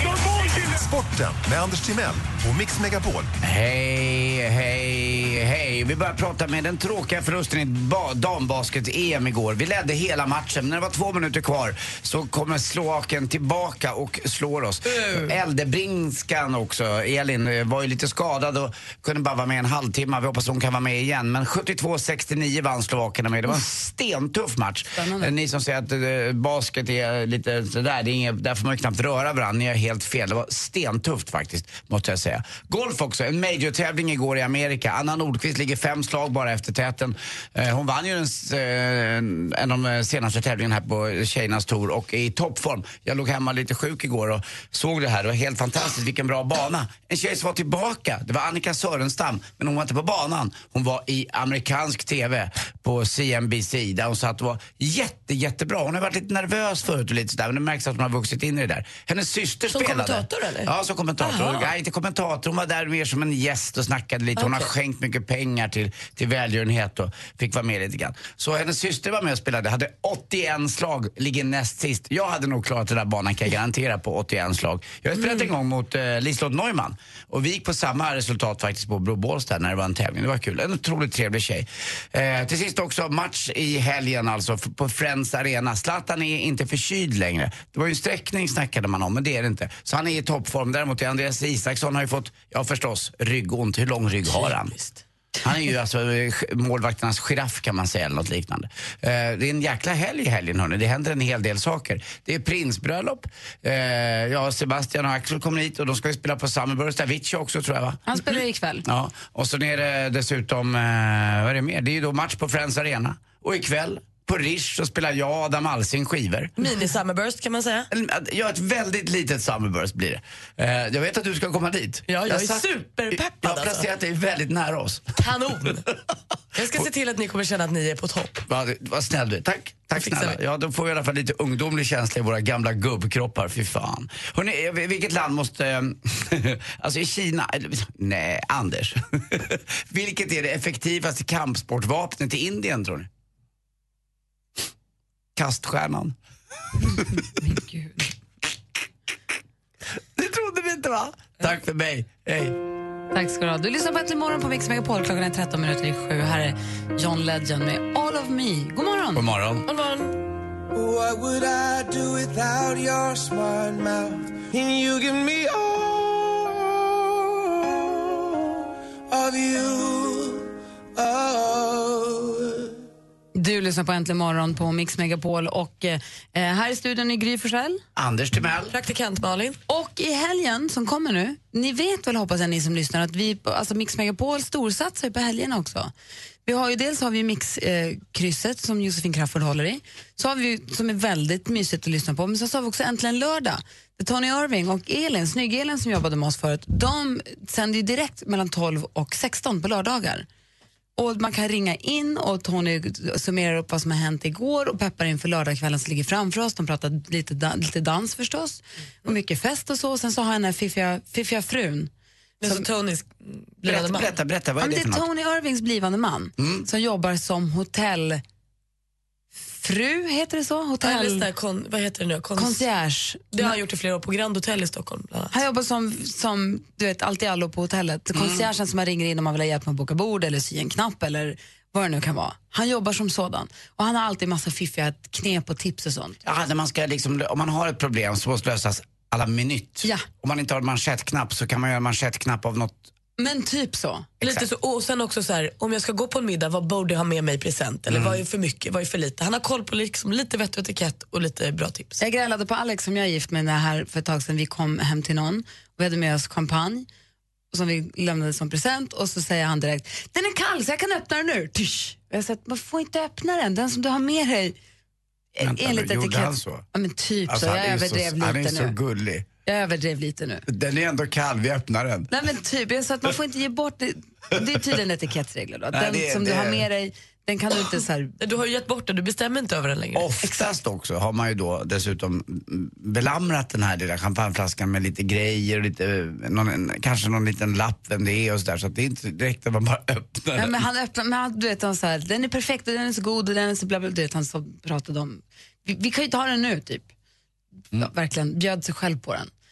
Sporten med Anders Timell och Mix Megapol. Hej, hej, hej. City. Vi börjar prata med den tråkiga förlusten i ba- dambasket-EM igår. Vi ledde hela matchen, men när det var två minuter kvar så kommer sloaken tillbaka och slår oss. Eldebringskan också, Elin, eh, var ju lite skadad och kunde bara vara med en halvtimme. Vi hoppas hon kan vara med igen. Men 72-69 vann slovakerna med. Det var en stentuff match. Eh, Ni som säger att eh, basket är lite sådär, det är inget, där får man ju knappt röra varandra. Ni har helt fel. Det var stentufft faktiskt, måste jag säga. Golf också, en major-tävling igår i Amerika. Anna Nordqvist ligger fem slag bara efter täten. Eh, Hon vann ju den, s- eh, en av de senaste tävlingarna här på tjejernas tour och är i toppform. Jag låg hemma lite sjuk igår och såg det här. Det var helt fantastiskt, vilken bra bana. En tjej som var tillbaka, det var Annika Sörenstam, men hon var inte på banan. Hon var i amerikansk TV på CNBC där hon satt och var jätte, jättebra. Hon har varit lite nervös förut och lite sådär, men det märks att hon har vuxit in i det där. Hennes syster Som spelade. kommentator, eller? Ja, som kommentator. Aha. Nej, inte kommentator. Hon var där mer som en gäst och snackade lite. Hon har Okej. skänkt mycket pengar till, till välgörenhet och fick vara med lite grann. Så hennes syster var med och spelade, hade 81 slag, ligger näst sist. Jag hade nog klarat den där banan kan jag garantera på 81 slag. Jag har spelat en gång mot eh, Liselott Neumann och vi gick på samma resultat faktiskt på Brobolls där när det var en tävling. Det var kul. En otroligt trevlig tjej. Eh, till sist också match i helgen alltså f- på Friends Arena. Zlatan är inte förkyld längre. Det var ju en sträckning snackade man om, men det är det inte. Så han är i toppform. Däremot är Andreas Isaksson har ju fått, ja förstås, ryggont. Hur lång rygg har han? Han är ju alltså eh, målvakternas giraff kan man säga eller något liknande. Eh, det är en jäkla helg i helgen hörni. Det händer en hel del saker. Det är prinsbröllop. Eh, ja, Sebastian och Axel kommer hit och de ska ju spela på Summerburst. Avicii också tror jag va? Han spelar ikväll. Ja, och sen är det dessutom, eh, vad är det mer? Det är ju då match på Friends Arena. Och ikväll på Rish så spelar jag och Adam Alsing skivor. Mini-summerburst kan man säga. Ja, ett väldigt litet Summerburst blir det. Eh, jag vet att du ska komma dit. Ja, jag, är satt- superpeppad alltså. Jag har placerat dig väldigt nära oss. Kanon! Jag ska se till att ni kommer känna att ni är på topp. Vad, vad snäll du är. Tack. Tack fixar snälla. Ja, då får vi i alla fall lite ungdomlig känsla i våra gamla gubbkroppar. Fy fan. Hörrni, eh, vilket land måste... eh, alltså i Kina... eller, Nej, Anders. vilket är det effektivaste kampsportvapnet i Indien, tror ni? Kaststjärnan. Det trodde vi inte, va? Tack för mig. Hej. Tack ska du ha. Du lyssnar på Äntligen morgon på Mix Megapol. Klockan är 13 minuter i sju. Här är John Legend med All of me. God morgon. God morgon. God morgon. What would I do without your smart mouth? And you give me all of you. Oh. Du lyssnar på Äntligen morgon på Mix Megapol och eh, här i studion är Gry Forssell. Anders Timell. Praktikant Malin. Och i helgen som kommer nu, ni vet väl hoppas jag ni som lyssnar att vi, alltså Mix Megapol storsatsar ju på helgerna också. Vi har ju dels har vi Mix-krysset eh, krysset som Josefin Crafoord håller i, så har vi ju- som är väldigt mysigt att lyssna på, men sen så har vi också Äntligen lördag där Tony Irving och Elin, snygg-Elin som jobbade med oss förut, de sänder ju direkt mellan 12 och 16 på lördagar. Och Man kan ringa in och Tony summerar upp vad som har hänt igår och peppar inför lördagskvällen som ligger framför oss. De pratar lite, da- lite dans förstås och mycket fest och så. Sen så har jag den här fiffiga, fiffiga frun. Men så Tonys blivande man. Berätta, berätta. Vad Ja, är men det det för är något? Mm. Tony Irvings blivande man som jobbar som hotellfru, heter det så? Ja, eller sån Hotell... där kon, vad heter det nu? Kon- Concierge. Det har han gjort i flera år på Grand Hotel i Stockholm. Bland annat. Han jobbar som, som du vet, allt i allo på hotellet. Mm. Conciergen som man ringer in om man vill ha hjälp med att boka bord eller sy en knapp eller vad det nu kan vara. Han jobbar som sådan och han har alltid massa fiffiga knep och tips och sånt. Ja, när man ska liksom, om man har ett problem så måste det lösas à la minute. Om man inte har en manschettknapp så kan man göra en manschettknapp av något. Men typ så. Lite så. Och sen också så här, om jag ska gå på en middag, vad borde jag ha med mig i present? Mm. Eller vad är för mycket, vad är för lite? Han har koll på liksom lite vett och etikett och lite bra tips. Jag grälade på Alex som jag är gift med när här för ett tag sedan vi kom hem till någon. Vi hade med oss champagne som vi lämnade som present och så säger han direkt den är kall så jag kan öppna den nu. Tysch. Och Jag sa man får inte öppna den, den som du har med dig. eh, Vänta nu, enligt gjorde etikett. han så? Ja, men typ Alltså, så, han jag är ju överdrev så, han är ju lite så nu. gullig. Jag överdrev lite nu. Den är ändå kall, vi öppnar den. Nej men typ, jag sa att man får inte ge bort det. Det är tydligen etikettsregler då. Att Nej, den det är- som du det har är- med dig, den kan du inte så här... Du har ju gett bort den, du bestämmer inte över den längre. Oftast också har man ju då dessutom mm, belamrat den här lilla champagneflaskan med lite grejer och lite, eh, någon, en- kanske någon liten lapp vem det är och sådär. Så att det är inte direkt att man bara öppnar Ja, den. men han öppnar, men han, du vet han så här, den är perfekt och den är så god och den är så bla bla, du vet han så Mm. pratade om, vi, vi kan ju ta den nu typ. Ja, verkligen, bjöd sig själv på den.